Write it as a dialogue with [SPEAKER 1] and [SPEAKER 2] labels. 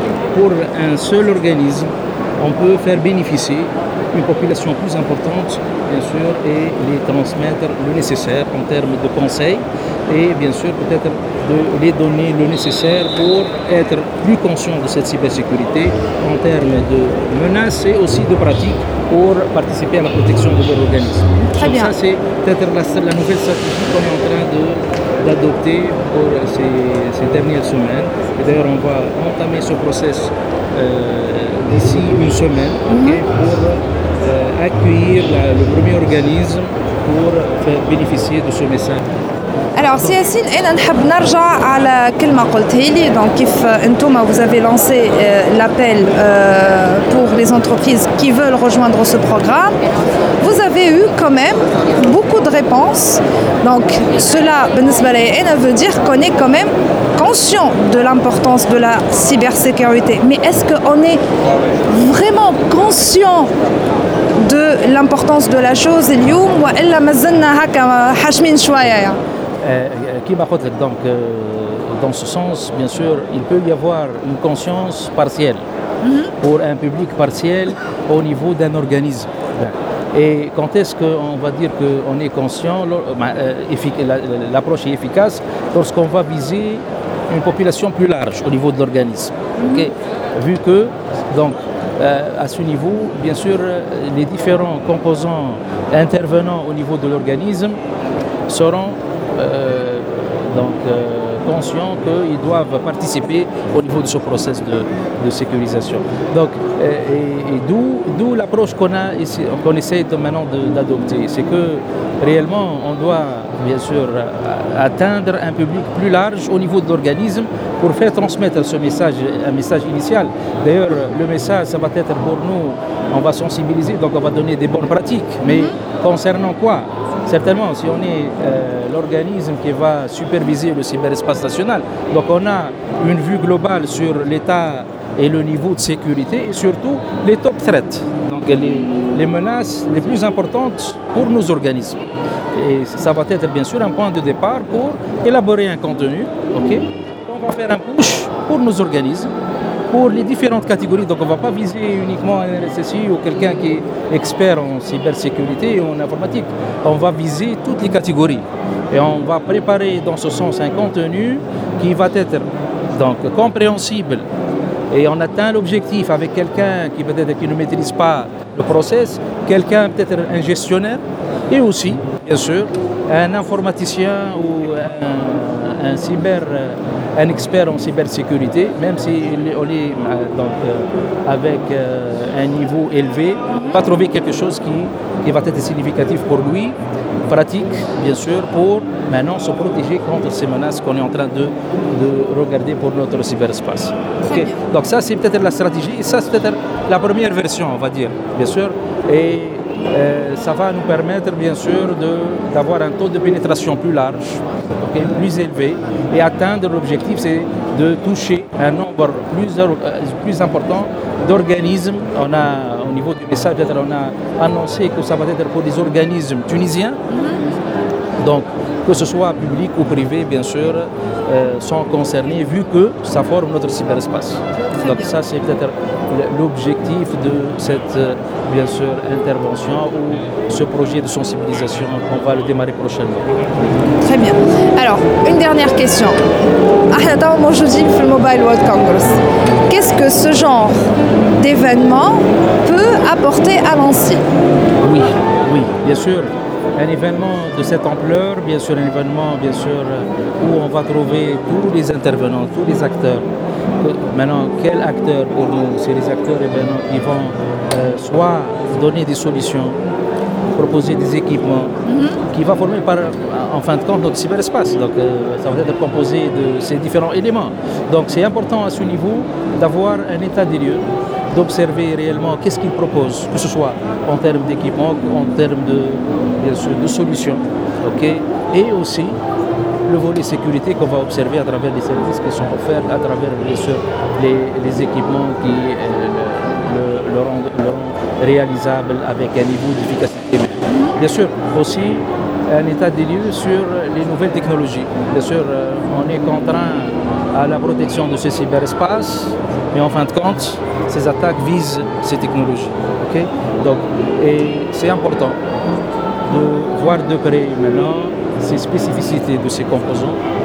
[SPEAKER 1] pour un seul organisme on peut faire bénéficier une population plus importante, bien sûr, et les transmettre le nécessaire en termes de conseils et bien sûr peut-être de les donner le nécessaire pour être plus conscients de cette cybersécurité en termes de menaces et aussi de pratiques pour participer à la protection de leur organisme.
[SPEAKER 2] Très bien.
[SPEAKER 1] ça c'est peut-être la, nouvelle stratégie qu'on est en train d'adopter pour ces, dernières semaines. Et d'ailleurs on va entamer ce process euh, d'ici une semaine mhm. pour accueillir euh, le premier organisme pour bénéficier de ce message
[SPEAKER 2] alors si Yacine, vous avez lancé euh, l'appel euh, pour les entreprises qui veulent rejoindre ce programme. Vous avez eu quand même beaucoup de réponses. Donc cela, ben eh, veut dire qu'on est quand même conscient de l'importance de la cybersécurité. Mais est-ce qu'on est vraiment conscient de l'importance de la chose اليوم والا مازلنا هكا حاشمين شويه
[SPEAKER 1] يعني. كيما قلت لك دونك dans ce sens, bien sûr, il peut y avoir une conscience partielle mhm. pour un public partiel au niveau d'un organisme. Et quand est-ce qu'on va dire qu'on est conscient, euh, euh, l'approche est efficace lorsqu'on va viser une population plus large au niveau de l'organisme. Mhm. Okay? Vu que donc, à ce niveau, bien sûr, les différents composants intervenants au niveau de l'organisme seront euh, donc, euh, conscients qu'ils doivent participer au niveau de ce processus de, sécurisation. Donc, euh, et, d'où l'approche qu'on a qu'on essaie maintenant d'adopter, c'est que réellement on doit bien sûr atteindre un public plus large au niveau de l'organisme pour faire transmettre ce message, un message initial. D'ailleurs, le message, ça va être pour nous, on va sensibiliser, donc on va donner des bonnes pratiques. Mais concernant quoi? Certainement, si on est euh, l'organisme qui va superviser le cyberespace national, donc on a une vue globale sur l'état et le niveau de sécurité et surtout les top threats, donc les, menaces les plus importantes pour nos organismes. Et ça va être bien sûr un point de départ pour élaborer un contenu. on va faire un push pour nos organismes pour les différentes catégories. Donc on ne va pas viser uniquement un RSSI ou quelqu'un qui est expert en cybersécurité ou en informatique. On va viser toutes les catégories. Et on va préparer dans ce sens un contenu qui va être donc compréhensible et on atteint l'objectif avec quelqu'un qui peut-être qui ne maîtrise pas le process, quelqu'un peut-être un gestionnaire et aussi, bien sûr, un informaticien ou un, cyber, un expert en cybersécurité, même s'il on est euh, donc, euh, avec euh, un niveau élevé, va trouver quelque chose qui, qui va être significatif pour lui, pratique bien sûr, pour maintenant se protéger contre ces menaces qu'on est en train de, de regarder pour notre cyberespace. Donc ça c'est peut-être la stratégie, et ça c'est peut-être la première version on va dire, bien sûr. Et ça va nous permettre bien sûr d'avoir un taux de pénétration plus large, plus élevé, et atteindre l'objectif, c'est de toucher un nombre plus, euh, plus important d'organismes. On a, au niveau du message, on a annoncé que ça va être pour des organismes tunisiens. Donc, que ce soit public ou privé, bien sûr, euh, sont concernés vu que ça forme notre cyberespace. Donc ça, c'est peut-être l'objectif de cette, euh, bien sûr, intervention ou ce projet de sensibilisation qu'on va le démarrer prochainement.
[SPEAKER 2] Très bien. Alors, une dernière question. le Mobile World Congress. Qu'est-ce que ce genre d'événement peut apporter à Nancy?
[SPEAKER 1] Oui, oui, bien sûr un événement de cette ampleur, bien sûr un événement bien sûr où on va trouver tous les intervenants, tous les acteurs. Maintenant, quels acteurs pour nous C'est les acteurs qui vont euh, soit donner des solutions, proposer des équipements, mhm. qui va former par, en fin de compte notre cyberespace. Donc euh, ça va être composé de ces différents éléments. Donc c'est important à ce niveau d'avoir un état des lieux d'observer réellement qu'est-ce qu'ils proposent, que ce soit en termes d'équipement, en termes de, bien sûr, de solutions. Et aussi le volet sécurité qu'on va observer à travers les services qui sont offerts, à travers les, les équipements qui euh, le, rendent, réalisable avec un niveau d'efficacité. Bien sûr, aussi un état des lieux sur les nouvelles technologies. Bien sûr, euh, on est contraint à la protection de ce cyberespace, mais en fin de compte, ces attaques visent ces technologies. Donc, et c'est important de voir de près maintenant ces spécificités de ces composants,